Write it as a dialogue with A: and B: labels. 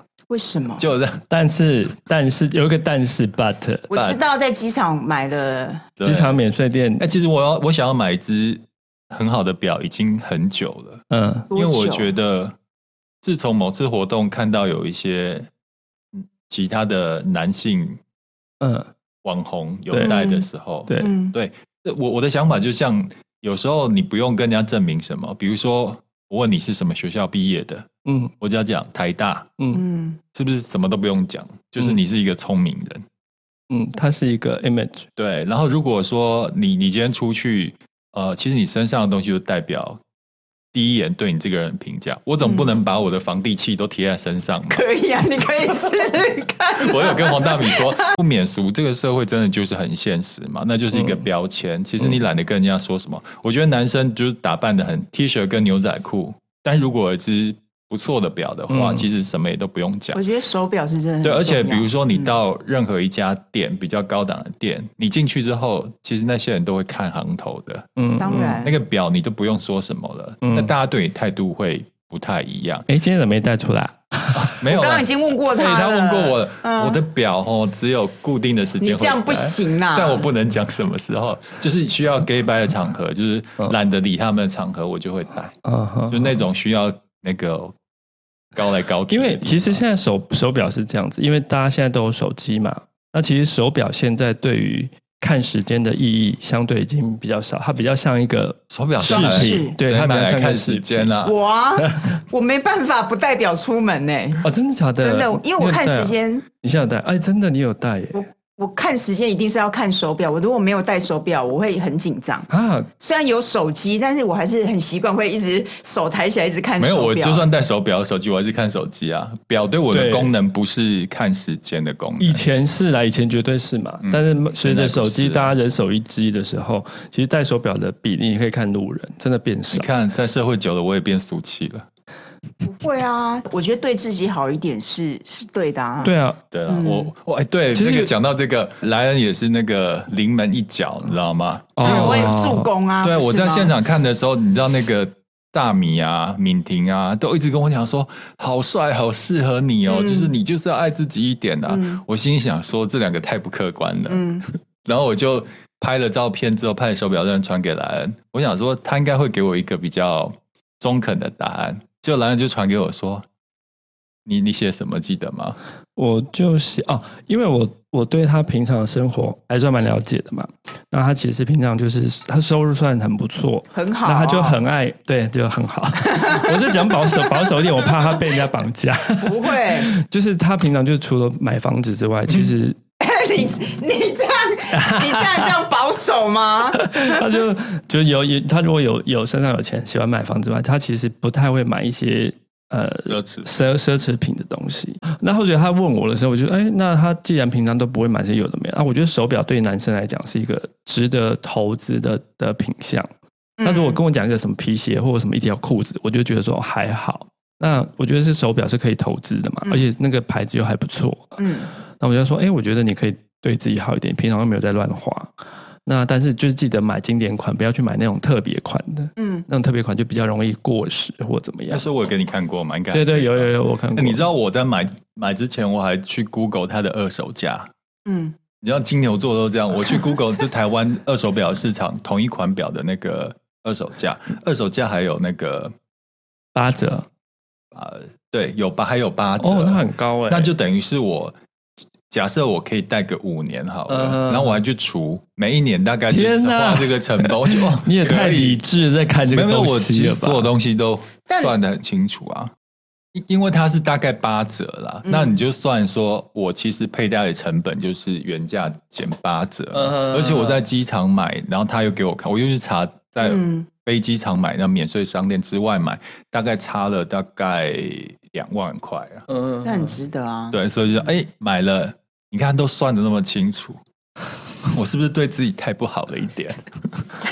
A: 为什么？
B: 就在
C: 但是但是有一个但是 but，
A: 我知道在机场买了，
B: 对
C: 机场免税店
B: 哎、，其实我要我想要买一只很好的表，已经很久了，
C: 嗯，
B: 因为
A: 多
B: 我
A: 久
B: 觉得自从某次活动看到有一些嗯其他的男性
C: 嗯，
B: 网红有
C: 对
B: 戴的时候，
C: 对
A: 嗯，
B: 对，这我我的想法就像有时候你不用跟人家证明什么，比如说我问你是什么学校毕业的，
C: 嗯
B: 我只要讲台大，
C: 嗯
A: 嗯，
B: 是不是什么都不用讲，就是
C: 嗯
B: 你是一个聪明人。
C: 嗯，它是一个 image，
B: 对，然后如果说你你今天出去，呃，其实你身上的东西就代表。第一眼对你这个人的评价，我总不能把我的房地契都贴在身上嘛。
A: 可以啊，你可以试 试看。
B: 我有跟黄大米说，不免俗，这个社会真的就是很现实嘛，那就是一个标
C: 嗯
B: 签。其实你懒得跟人家说什么。我觉得男生就是打扮的很 T 恤跟牛仔裤，但如果有一只不错的表的话，
C: 嗯
B: 其实什么也都不用讲
A: 我。觉得手表是真的很
B: 对，而且
A: 重要嗯
B: 比如说你到任何一家店、比较高档的店，你进去之后，其实那些人都会看行头的，
C: 嗯，
A: 当然
B: 那个表你都不用说什么了，
C: 嗯
B: 那大家对你态度会不太一样。
C: 哎，今天怎么没带出来？
B: 没有啦，
A: 刚刚已经问过
B: 对，
A: 了，
B: 他问过我，
A: 嗯
B: 我的表哦，只有固定的时间。
A: 你这样不行啦
B: 但我不能讲什么时候， 就是需要 gay bye 的场合，就是懒得理他们的场合，我就会戴，
C: 嗯哼
B: 就那种需要那个高来高去
C: 因
B: 的地方。
C: 为其实现在手手表是这样子，因为大家现在都有手机嘛，那其实手表现在对于看时间的意义相对已经比较少，它比较像一个
B: 手表
C: 饰
B: 是来
C: 品，对，
B: 谁
C: 它比
B: 买
C: 较
B: 来
C: 像一个
B: 看
C: 饰
B: 时
C: 品
B: 间啦。
A: 我啊，我没办法不代表出门 呢、
C: 哦，真的假的？
A: 真的，因为我看时
C: 你有戴啊，
A: 间，嗯
C: 你现在有戴？哎，真的你有戴耶？
A: 我看时间一定是要看手表。我如果没有戴手表，我会很紧张。
C: 啊，
A: 虽然有手机，但是我还是很习惯会一直手抬起来，一直看手
B: 没
A: 表。
B: 有，我就算戴手表、手机，我还是看手机啊。表对我的
C: 对
B: 功能不是看时间的功能，
C: 以前是啦，以前绝对是嘛。但是随着手
B: 嗯现
C: 机
B: 在不是
C: 大家人手一机的时候，其实戴手表的比例你可以看路人，真的变
B: 你
C: 少。
B: 看，在社会久了，我也变俗气了。
A: 会啊，我觉得对自己好一点是是对的啊。，
C: 对啊，
B: 对啊，我我哎，对，
C: 其实
B: 那
C: 有
B: 个讲到这个，莱恩也是那个临门一脚，你知道吗？
A: 因为我也
C: 哦
A: 助攻啊。
B: 对，
A: 不是
B: 我在
A: 吗
B: 现。场看的时候，你知道那个大米啊、敏婷啊，都一直跟我讲说，好帅，好适合你哦，
A: 嗯
B: 就是你就是要爱自己一点啊。
A: 嗯
B: 我心里想说，这两个太不客观了，
A: 嗯，
B: 然后我就拍了照片之后，拍了手表让传给莱恩，我想说他应该会给我一个比较中肯的答案，结果莱恩就传给我说。你你写什么记得吗？
C: 我就是哦，因为我我对他平常的生活还算蛮了解的嘛。那他其实平常就是他收入算很不错，
A: 很好、
C: 那
A: 啊。
C: 他就很爱对，就很 好。我是讲保守保守一点，我怕他被人家绑架。
A: 不会， 嗯
C: 就是他平常就除了买房子之外，其实
A: 你你这样你这样这样保守吗？
C: 他就就有有他如果有有身上有钱，喜欢买房子嘛，他其实不太会买一些呃
B: 奢侈
C: 奢奢侈品的东西。那或者他问我的时候，我就哎，那他既然平常都不会买这些有的没的啊，我觉得手表对男生来讲是一个值得投资的的品项。
B: 嗯
C: 那如果跟我讲一个什么皮鞋或者什么一条裤子，我就觉得说还好。那我觉得是手表是可以投资的嘛，
A: 嗯
C: 而且那个牌子又还不错。
A: 嗯
C: 那我就说，哎、我觉得你可以对自己好一点，平常又没有在乱花。那但是就是记得买经典款，不要去买那种特别款的，
A: 嗯，
C: 那种特别款就比较容易过时或怎么
B: 那
C: 样。
B: 时候我有给你看过嘛，应该
C: 对对，有有有，我看
B: 那
C: 过。
B: 哎你知道我在买买之前，我还去 Google 它的二手价。
A: 嗯
B: 你知道金牛座都这样，我去 Google 就台湾二手表市场同一款表的那个二手价，二手价还有那个
C: 八折
B: 呃，对，有八还有八折，
C: 哦，那很高哎、
B: 那就等于是我假设我可以戴个五年好了，
C: 嗯
B: 然后我还去除每一年大概去
C: 天哪
B: 花这个成本，我 就哇
C: 你也
B: 可
C: 太
B: 以
C: 理智在看这
B: 没
C: 个
B: 有没有，
C: 东
B: 我
C: 西
B: 其实
C: 了吧
B: 所？有东西都
A: 但
B: 算的很清楚啊，因因为它是大概八折啦，
A: 嗯
B: 那你就算说我其实佩戴的成本就是原价减八折嘛，
C: 嗯嗯嗯
B: 而且我在机场买，然后他又给我看，我又去查在
A: 嗯
C: 呃
B: 飞机场买那免税商店之外买，大概差了大概两万块啊，
C: 嗯，
A: 那很值得啊。
B: 对，所以就哎、买了，你看都算的那么清楚。 我是不是对自己太不好了一点？